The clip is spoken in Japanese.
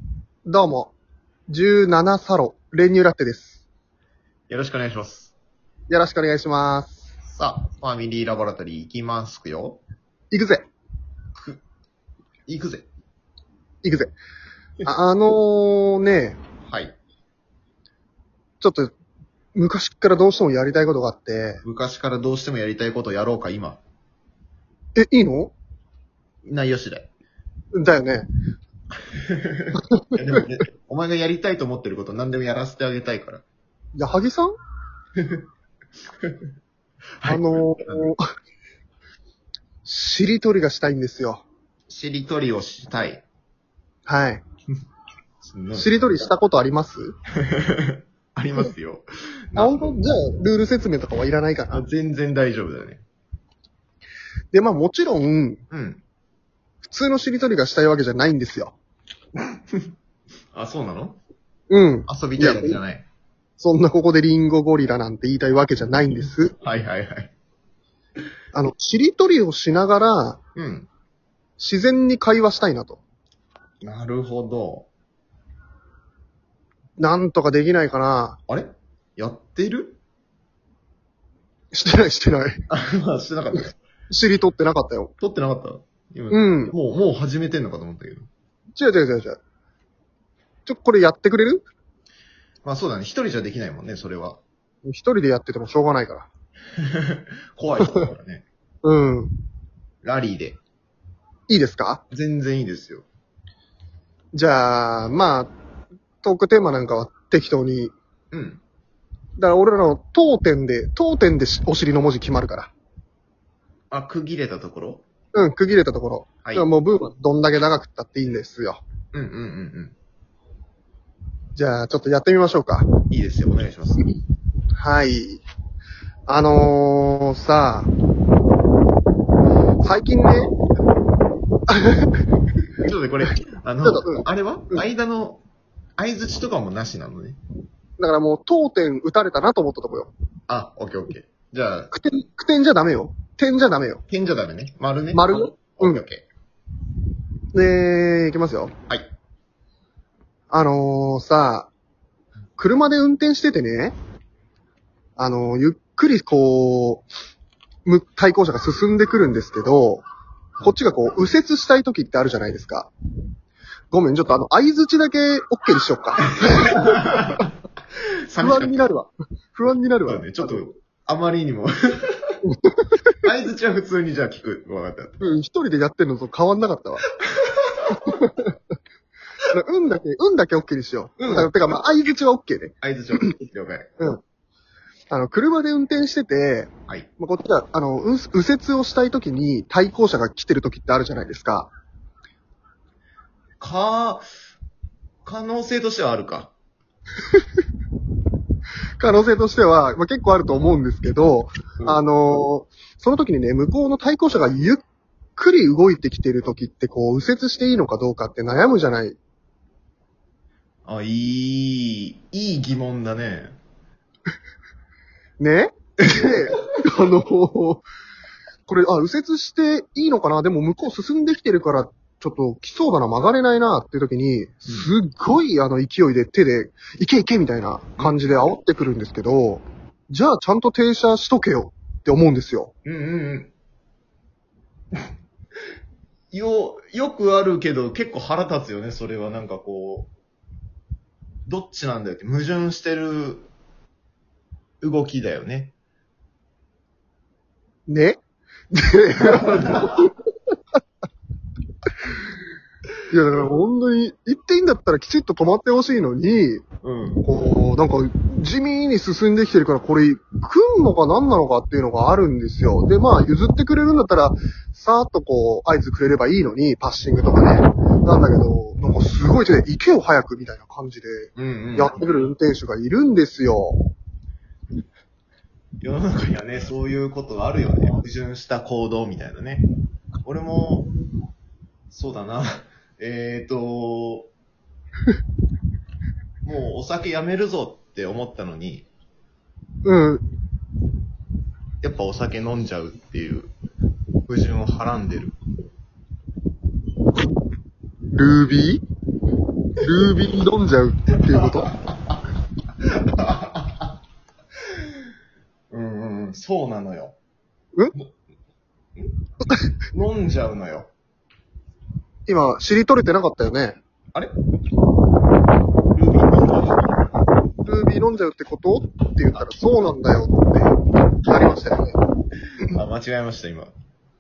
どうも、17サロ、練乳ラテです。よろしくお願いします。よろしくお願いします。さあ、ファミリーラボラトリー行きますくよ。行くぜ行くぜ。行くぜ ああのーね、はい。ちょっと、昔っからどうしてもやりたいことがあって、昔からどうしてもやりたいことをやろうか、今。え、いいの内容次第。だよね。いやでもね、 お前がやりたいと思ってること何でもやらせてあげたいから。矢 作さんあのー、しりとりがしたいんですよ。しりとりをしたい。はい。うんしりとりしたことあります ありますよ。あ、本当じゃあ、ルール説明とかはいらないかあな。全然大丈夫だよね。で、まあもちろん、うん。普通のしりとりがしたいわけじゃないんですよ。あ、そうなのうん。遊びたいだけじゃない。そんなここでリンゴゴリラなんて言いたいわけじゃないんです。はいはいはい。あの、しりとりをしながら、うん。自然に会話したいなと。なるほど。なんとかできないかな。あれやってるしてないしてない。あしてなかった。しりとってなかったよ。撮ってなかった今うん。もう、もう始めてんのかと思ったけど。違う違う違う違う。ちょ、これやってくれるまあそうだね。一人じゃできないもんね、それは。一人でやっててもしょうがないから。怖い人だからね。 うん。ラリーで。いいですか全然いいですよ。じゃあ、まあ、トークテーマなんかは適当に。うん。だから俺らの当店で、当店でしお尻の文字決まるから。あ、区切れたところうん、区切れたところ。はい。だからもうブームはどんだけ長くったっていいんですよ。うんうんうんじゃあ、ちょっとやってみましょうか。うん。いいですよ。お願いします。はい。あのー、さ最近ね、ちょっとね、これ、あちょっとうの、んあれはうん間の、相槌とかもなしなのね。だからもう当店打たれたなと思ったとこよ。あ、オッケーオッケー。じゃあ、苦点、苦点じゃダメよ。点じゃダメよ。点じゃダメね。丸ね。丸よオッケーオッケで、いきますよ。ー。はい。あのー、さ車で運転しててね、あのーゆっくりこう、む対向車が進んでくるんですけど、こっちがこう、右折したい時ってあるじゃないですか。ごめん、ちょっとあの、相槌だけ OK にしよっ か。寂不しか安にっなるわ。不安になたるわ。ね。ちょっと、あまりに も。相槌は普通にじゃあ聞く。わかっうん、一人でやってるのと変わんな かったわ。運だけ、運だけ OK にしよう。うんだからてか、まあ、相槌は OK ね。た。相槌を聞く。了解。あの、車で運転してて、はい。まあ、こっちは、あの、う右折をしたい時に対向車が来てる時ってあるじゃないですか。か、可能性としてはあるか。可能性としては、まあ、結構あると思うんですけど、うんあのその時にね、向こうの対向車がゆっくり動いてきてる時って、こう、右折していいのかどうかって悩むじゃない。あ、いい、いい疑問だね。ね で、あのこれ、あ、右折していいのかなでも向こう進んできてるから、ちょっと来そうだな、曲がれないな、っていう時に、すっごいあの勢いで手で、いけいけみたいな感じで煽ってくるんですけど、じゃあちゃんと停車しとけよって思うんですよ。うんうんうん。 よ、よくあるけど、結構腹立つよね、それは。なんかこう、どっちなんだよって、矛盾してる動きだよね。ね でいや、だから本当に、言っていいんだったらきちっと止まってほしいのに、うん。こう、なんか、地味に進んできてるから、これ、来んのか何なのかっていうのがあるんですよ。で、まあ、譲ってくれるんだったら、さーっとこう、合図くれればいいのに、パッシングとかね。なんだけど、なんかすごい手で、行けよ早くみたいな感じで、うんうん。やってくる運転手がいるんですよ。世の中にはね、そういうことがあるよね。矛盾した行動みたいなね。俺も、そうだな。えーと、もうお酒やめるぞって思ったのに、うん。やっぱお酒飲んじゃうっていう。黒人をはらんでる。 ルービールービーに挑んじゃうっていうことうんうんうん、そうなのよ。ん飲んじゃうのよ。今、知り取れてなかったよね。あれルビー飲んだルービー飲んじゃうってことって言ったら、そうなんだよってなりましたよね。あ、間違えました、今。